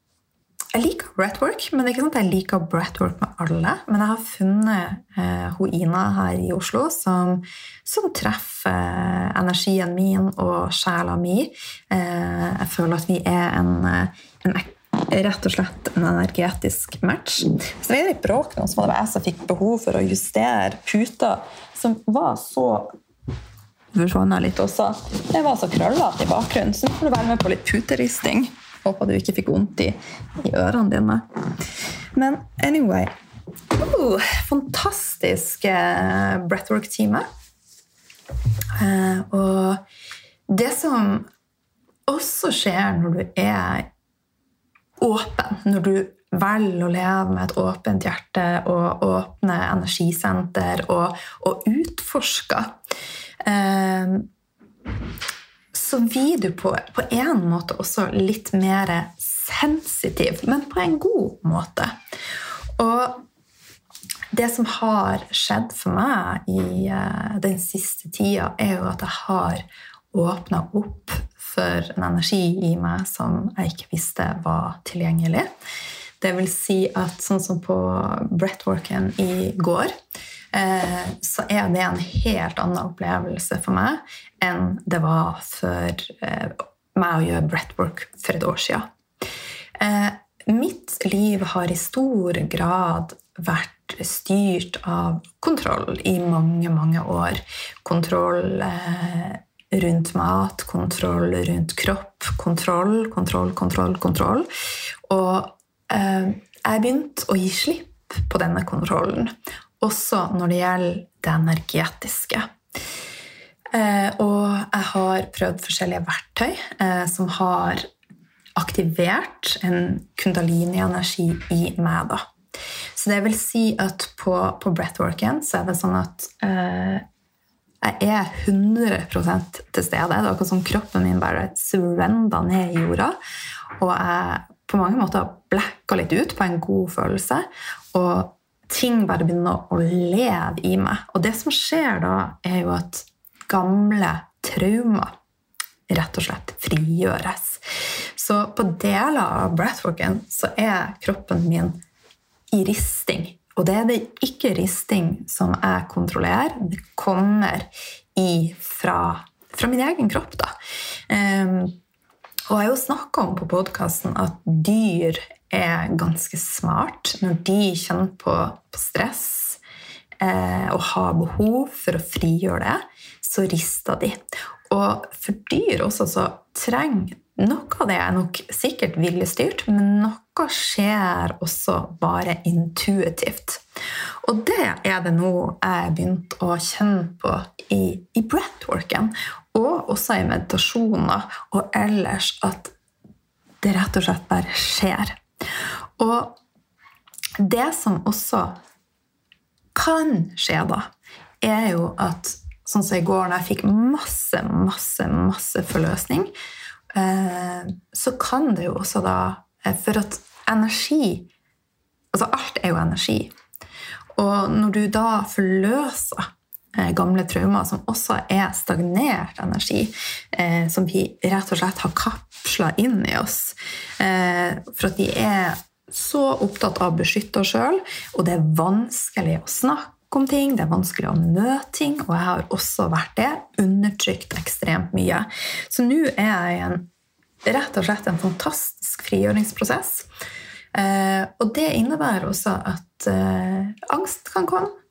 jeg liker breathwork, men det er ikke sånn at jeg liker breathwork med alle. Men jeg har funnet eh, Ina her i Oslo som, som treffer energien min og sjela mi. Eh, jeg føler at vi er en, en, rett og slett en energetisk match. Så det er litt bråk nå, så var det jeg som fikk behov for å justere puta, som var så forsvant litt også. Det var så krøllete i bakgrunnen, så nå får du være med på litt puteristing. Håper du ikke fikk vondt i, i ørene dine. Men anyway uh, Fantastisk uh, breathwork-time. Uh, og det som også skjer når du er åpen, når du velger å leve med et åpent hjerte og åpne energisenter og, og utforsker uh, så blir du på, på en måte også litt mer sensitiv, men på en god måte. Og det som har skjedd for meg i uh, den siste tida, er jo at jeg har åpna opp for en energi i meg som jeg ikke visste var tilgjengelig. Det vil si at sånn som på breathworken i går, Eh, så er det en helt annen opplevelse for meg enn det var for eh, meg å gjøre breathwork for et år siden. Eh, mitt liv har i stor grad vært styrt av kontroll i mange, mange år. Kontroll rundt mat, kontroll rundt kropp, kontroll, kontroll, kontroll, kontroll. Og jeg begynte å gi slipp på denne kontrollen også når det gjelder det energetiske. Eh, og jeg har prøvd forskjellige verktøy eh, som har aktivert en kundalini-energi i meg. da. Så det vil si at på, på breathworken så er det sånn at eh, jeg er 100% til stede. Det er akkurat som kroppen min bare surrender ned i jorda. Og jeg på mange måter blacka litt ut på en god følelse. Og ting bare begynner å leve i meg. Og det som skjer da, er jo at gamle traumer rett og slett frigjøres. Så på deler av breathworken så er kroppen min i risting. Og det er det ikke risting som jeg kontrollerer. Det kommer fra, fra min egen kropp, da. Um, og jeg har jo snakka om på podkasten at dyr er ganske smart når de kjenner på, på stress eh, og har behov for å frigjøre det, så rister de. Og for dyr også så trenger noe av det er nok sikkert viljestyrt, men noe skjer også bare intuitivt. Og det er det nå jeg har begynt å kjenne på i, i breathworken, og også i meditasjoner og ellers, at det rett og slett bare skjer. Og det som også kan skje da, er jo at sånn som i går, da jeg fikk masse, masse, masse forløsning, eh, så kan det jo også da For at energi Altså alt er jo energi. Og når du da forløser eh, gamle traumer, som også er stagnert energi, som vi rett og slett har kapsla inn i oss For at vi er så opptatt av å beskytte oss sjøl, og det er vanskelig å snakke om ting, det er vanskelig å møte ting, og jeg har også vært det. Undertrykt ekstremt mye. Så nå er jeg i en, rett og slett en fantastisk frigjøringsprosess. Eh, og det innebærer også at eh, angst kan komme.